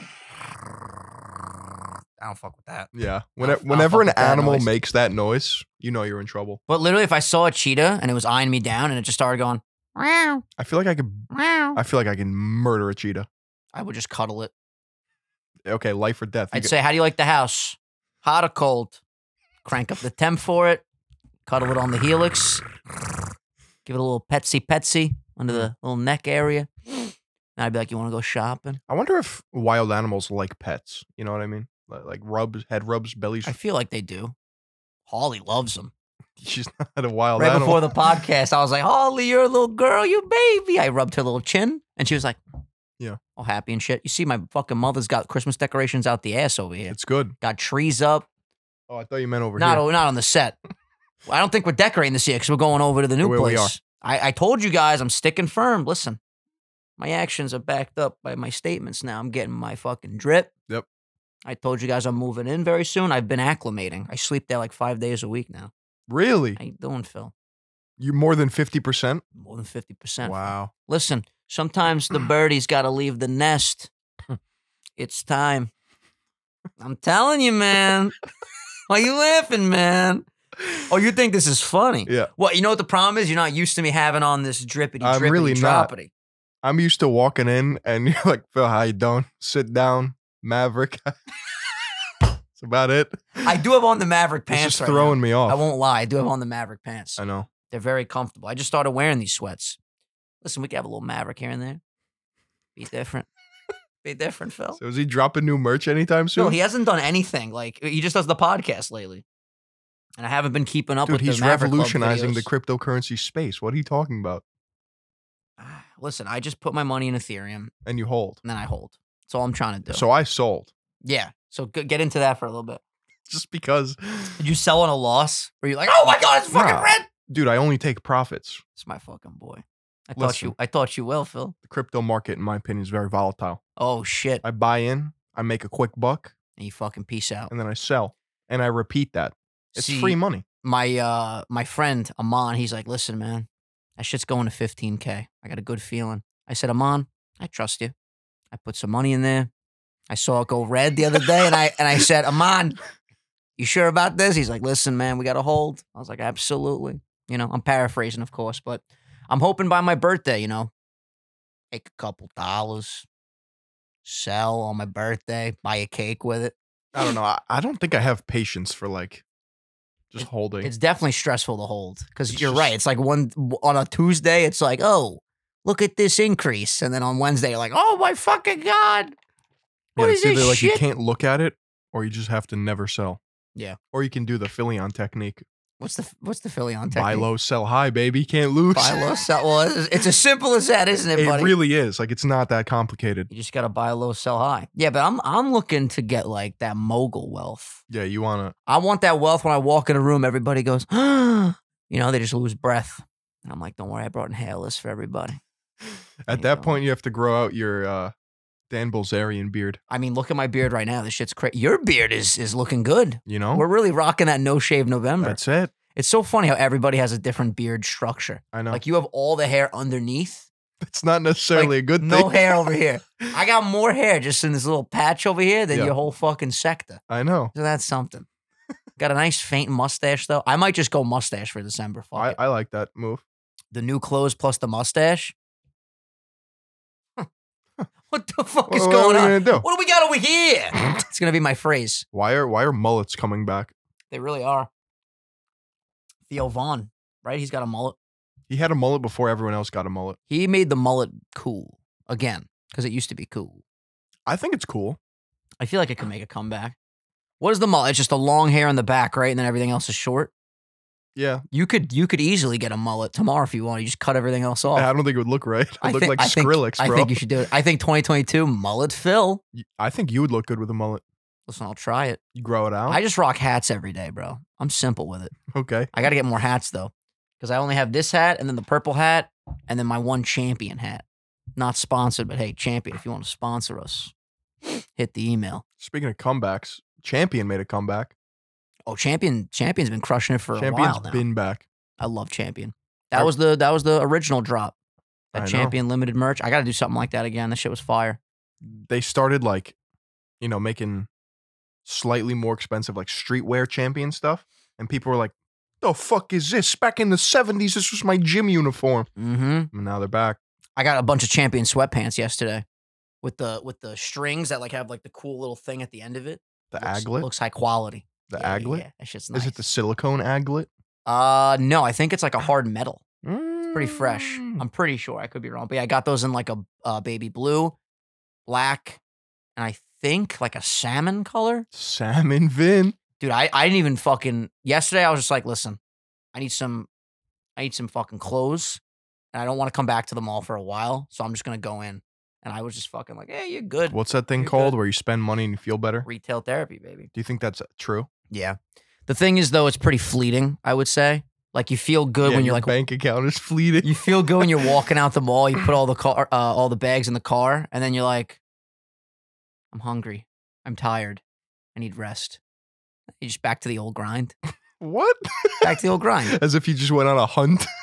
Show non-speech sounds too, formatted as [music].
I don't fuck with that. Yeah. I'll- When, e, I'll whenever fuck an with that animal noise. makes that noise, you know you're in trouble. But literally, if I saw a cheetah and it was eyeing me down and it just started going, wow, I feel like I could. wow, I feel like I can murder a cheetah. I would just cuddle it. Okay, life or death. You I'd g- say, how do you like the house? Hot or cold? Crank up the temp for it. Cuddle it on the helix. Give it a little petsy petsy under the little neck area. And I'd be like, you want to go shopping? I wonder if wild animals like pets. You know what I mean? Li- Like rubs, head rubs, bellies. [laughs] I feel like they do. Holly loves them. She's not a wild right animal. before [laughs] the podcast, I was like, Holly, you're a little girl, you baby. I rubbed her little chin, and she was like, Yeah. all happy and shit. You see, my fucking mother's got Christmas decorations out the ass over here. it's good. Got trees up. Oh, I thought you meant over Not here. o- not on the set. I don't think we're decorating this year because we're going over to the new Where we place. I, I told you guys I'm sticking firm. Listen, my actions are backed up by my statements now. I'm getting my fucking drip. Yep. I told you guys I'm moving in very soon. I've been acclimating. I sleep there like five days a week now. really? How you doing, Phil? You more than fifty percent? More than fifty percent. Wow. Listen, sometimes the birdie's got to leave the nest. It's time. I'm telling you, man. Why you laughing, man? Oh, you think this is funny? Yeah. What you know what the problem is? You're not used to me having on this drippity drippity I'm really not. droppity. I'm used to walking in and [laughs] you're like, Phil, how you doing? Sit down, Maverick. [laughs] That's about it. I do have on the Maverick It's pants. just right now. throwing me off. I won't lie. I do have on the Maverick pants. I [laughs] know. They're very comfortable. I just started wearing these sweats. Listen, we could have a little Maverick here and there. Be different. Be different, Phil. So is he dropping new merch anytime soon? No, he hasn't done anything. Like he just does the podcast lately, and I haven't been keeping up Dude, with. he's the Maverick Club revolutionizing the videos. [sighs] cryptocurrency space. What are you talking about? Listen, I just put my money in Ethereum, and And you hold. then I hold. That's all I'm trying to do. So I sold [laughs] yeah, so g- get into that for a little bit. just because, Did you sell on a loss? Were you like, oh my god, it's fucking Nah. red? dude, I only take profits. It's my fucking boy. I thought Listen. you. I thought you well, Phil. the crypto market, in my opinion, is very volatile. Oh shit! I buy in, I make a quick buck, And you fucking peace out. and then I sell. And I repeat that. It's See, free money. my uh my friend Amon, he's like, listen, man, that shit's going to 15k. I got a good feeling. I said, Amon, I trust you. I put some money in there. I saw it go red the other day, and I and I said, Amon, you sure about this? He's like, listen, man, we got to hold. I was like, absolutely. You know, I'm paraphrasing, of course, but I'm hoping by my birthday, you know, make a couple dollars, sell on my birthday, buy a cake with it. I don't know. I, I don't think I have patience for like just It- holding. It's definitely stressful to hold because It's you're just- right. It's like one on a Tuesday, it's like, oh, look at this increase, and then on Wednesday, you're like, oh my fucking god, Yeah, what is it's either this like you shit? can't look at it or you just have to never sell. Yeah. Or you can do the Filion technique. What's the what's the Philly on Buy technique? low, sell high, baby. Can't lose. buy [laughs] low, sell. Well, it's, it's as simple as that, isn't it, it buddy? really is. Like it's not that complicated. you just gotta buy low, sell high. Yeah, but I'm I'm looking to get like that mogul wealth. Yeah, [sighs] you wanna I want that wealth when I walk in a room, everybody goes, [gasps] you know, they just lose breath. And I'm like, don't worry, I brought inhalers for everybody. at you that go. point you have to grow out your uh Dan Bilzerian beard. I mean, look at my beard right now. This shit's crazy. Your beard is is looking good. You know, We're really rocking that no shave November. Oh. that's it. it's so funny how everybody has a different beard structure. I know. [laughs] Like you have all the hair underneath, it's not necessarily a good thing. no [laughs] hair over here. I got more hair just in this little patch over here than Yeah. your whole fucking sector. I know. So that's something. got a nice faint mustache though. I might just go mustache for December. Fuck I, it. I like that move. the new clothes plus the mustache. Huh. [laughs] What the fuck What, is what going are on? we gonna do? What do we got over here? it's gonna be my phrase. Why are why are mullets coming back? They really are. Theo Vaughn, right? He's got a mullet. He had a mullet before everyone else got a mullet. He made the mullet cool again because it used to be cool. I think it's cool. I feel like it could make a comeback. What is the mullet? It's just the long hair in the back, right? And then everything else is short. Yeah, You could you could easily get a mullet tomorrow if you want. You just cut everything else off. I don't think it would look right. It Oh. I would look think- like I think- Skrillex, I bro. think you should do it. I think 2022 mullet Phil. You- I think you would look good with a mullet. Listen, I'll try it. You grow it out. I just rock hats every day, bro. I'm simple with it. okay. I got to get more hats though, because I only have this hat and then the purple hat and then my one champion hat. Not sponsored, but hey, champion, if you want to sponsor us, hit the email. Speaking of comebacks, Champion made a comeback. Oh, champion, champion's been crushing it for Champion's a while now. been back. I love champion. That I- was the that was the original drop. I That know. champion limited merch. I got to do something like that again. That shit was fire. They started like, you know, making slightly more expensive like streetwear champion stuff, and people were like, "The fuck is this? Back in the '70s, this was my gym uniform." Mm-hmm. And now they're back. I got a bunch of champion sweatpants yesterday with the with the strings that like have like the cool little thing at the end of it. The looks, aglet, looks high quality. the Yeah, yeah, aglet. yeah. That shit's nice. Is it the silicone aglet? Uh, no, I think it's like a hard metal. Pretty fresh. Ah. Um, Mm. I'm pretty sure. I could be wrong, but yeah, I got those in like a uh, baby blue, black, and I think like a salmon color. Salmon [laughs] Vin. Dude, I, I didn't even fucking yesterday. I was just like, listen, I need some, I need some fucking clothes, and I don't want to come back to the mall for a while, so I'm just gonna go in. And I was just fucking like, hey, you're good. What's that thing You're called good. where you spend money and you feel better? Retail therapy, baby. Do you think that's uh, true? Yeah. The thing is, though, it's pretty fleeting. I would say, like, you feel good Yeah, when you're your like bank account is fleeting. you feel good when you're walking out the mall. You put all the car, uh, all the bags in the car, and then you're like, "I'm hungry. I'm tired. I need rest." You just back to the old grind. [laughs] what? Back to the old grind. As if you just went on a hunt. [laughs]